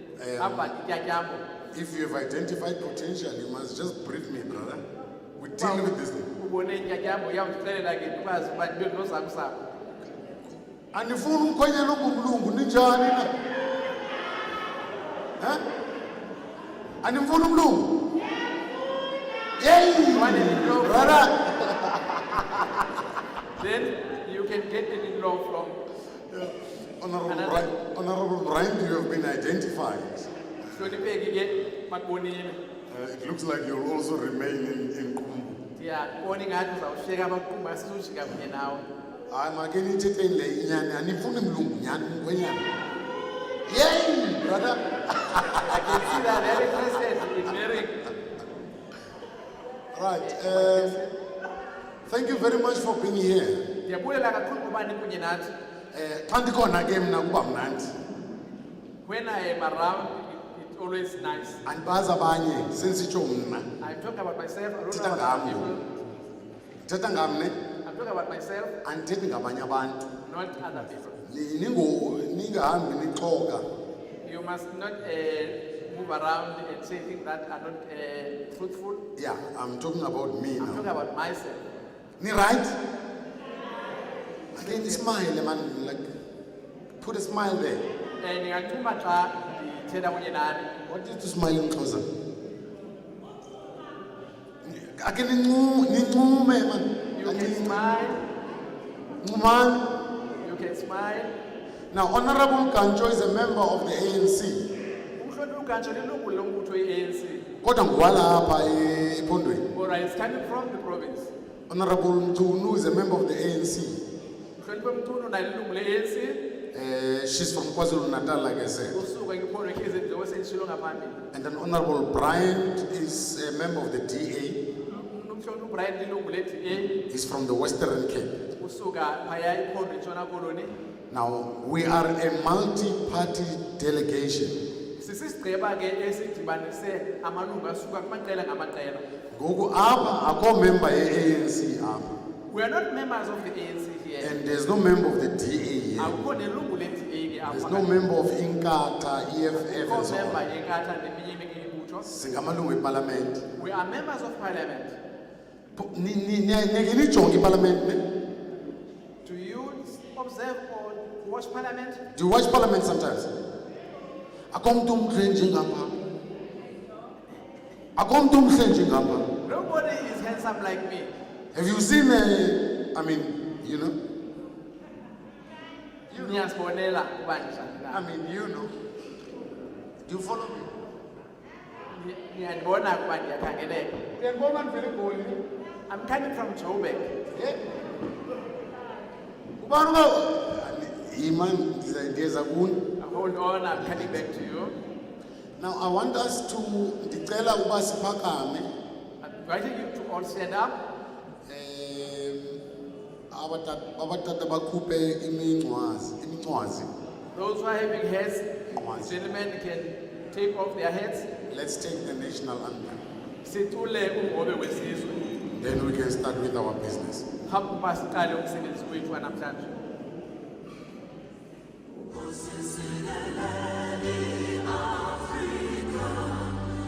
Eh. apha ityatyambo If you have identified potential, you must just brief me, brother. We Uba deal with this. thing. ubone ityatyambo uyawundixelela ke ndikwazi uba ndibe ndinosamsam andifuni umkhwenyana ongumlungu ninjani na Eh? andimfuni umlungu One is wrong. yeybrother then you can get it in law from honorable Another- Bri- Honorable Bryant, you have been identified hlonipheki ke bakubonile Uh, it looks like you'll also remain in, in Kumbu. ndiyakubona ingathi uzawushiyeka abaqumba sizushi kamnye nawe hayi make nithethe le inyani andifuni mlungu nyani umkhwenyana yeyi brother i can see that very interested in marrying right um, thank you very much for being here ndiyabulela kakhulu ngoba nikunye nathi Eh, xa ndikhona ke mna kuba mnandi when i am around it- it's always nice andibazi abanye sendisitsho mna i talk about myself i don't know Thetha about other ngam. people ndithetha ngamne i'm talking about myself andithethi ngabanye abantu not other people Ni- ningo- ningahambi nixoka You must not uh, move around and say things that are not uh, truthful. yeah i'm talking about me I'm talking now about myself. nirayithi ake ndismayile man like put a smile there And ngingathuma xa ndithetha kunye uh, nani what is to smile in xhosa ake nincu- nincume man you Ake can smile nincumane you can smile Now, Honorable Kancho is a member of the ANC. umhloniphi ukantsho lilungu lombutho i-anc kodwa ngowalapha e- ephondweni or is coming from the province honorable mtunu is a member of the anc mhloniphi emthunu naye lilungu le-anc uh, she's from kwazulu natal like i said usuka ngiphondo khezinjengoba sendishilo ngaphambili and then honorable bryant is a member of the da umhloniphi ubrian lilungu le-da he's from the western cape usuka phaya iphondo intshona koloni now we are a multi-party delegation sisisigqiba ke esidibanise amalungu asuka kumaqela ngamaqela ngoku apha akho member ye-anc apha we are not members of the anc here and there's no member of the da here akukho nelungu le-da ke there's no member of inkatha eff and so member on yenkatha neminye eminye imibutho singamalungu epalamente we are members of parliament Po- ni- ni- ni- nike nijonge ipalamente ne do you observe or watch parliament do you watch parliament sometimes akho mntu umhle njengapha akho mntu umhle njengapha nobody is handsome like me have you seen uh, i mean you know you know Um, niyazibonela uba njani i na mean you know do you follow me Ni- niyandibona ukuba ndiyakhangeleka uyandibona ndivele egoli i'm coming from joburg ye Eh? ubani uba yima ndiza- ndiyeza kuni hold on i'm coming back to you now i want us to ndicela uba siphakame i'm inviting you to all stand up Em, abata- abatata bakhuphe imincwazi imincwazi Those who are having heads, Once. gentlemen can take off their heads. let's take the national anthem Sithule umhobe wesizwe. then we can start with our business Hamba masiqale umsebenzi wethu namhlanje.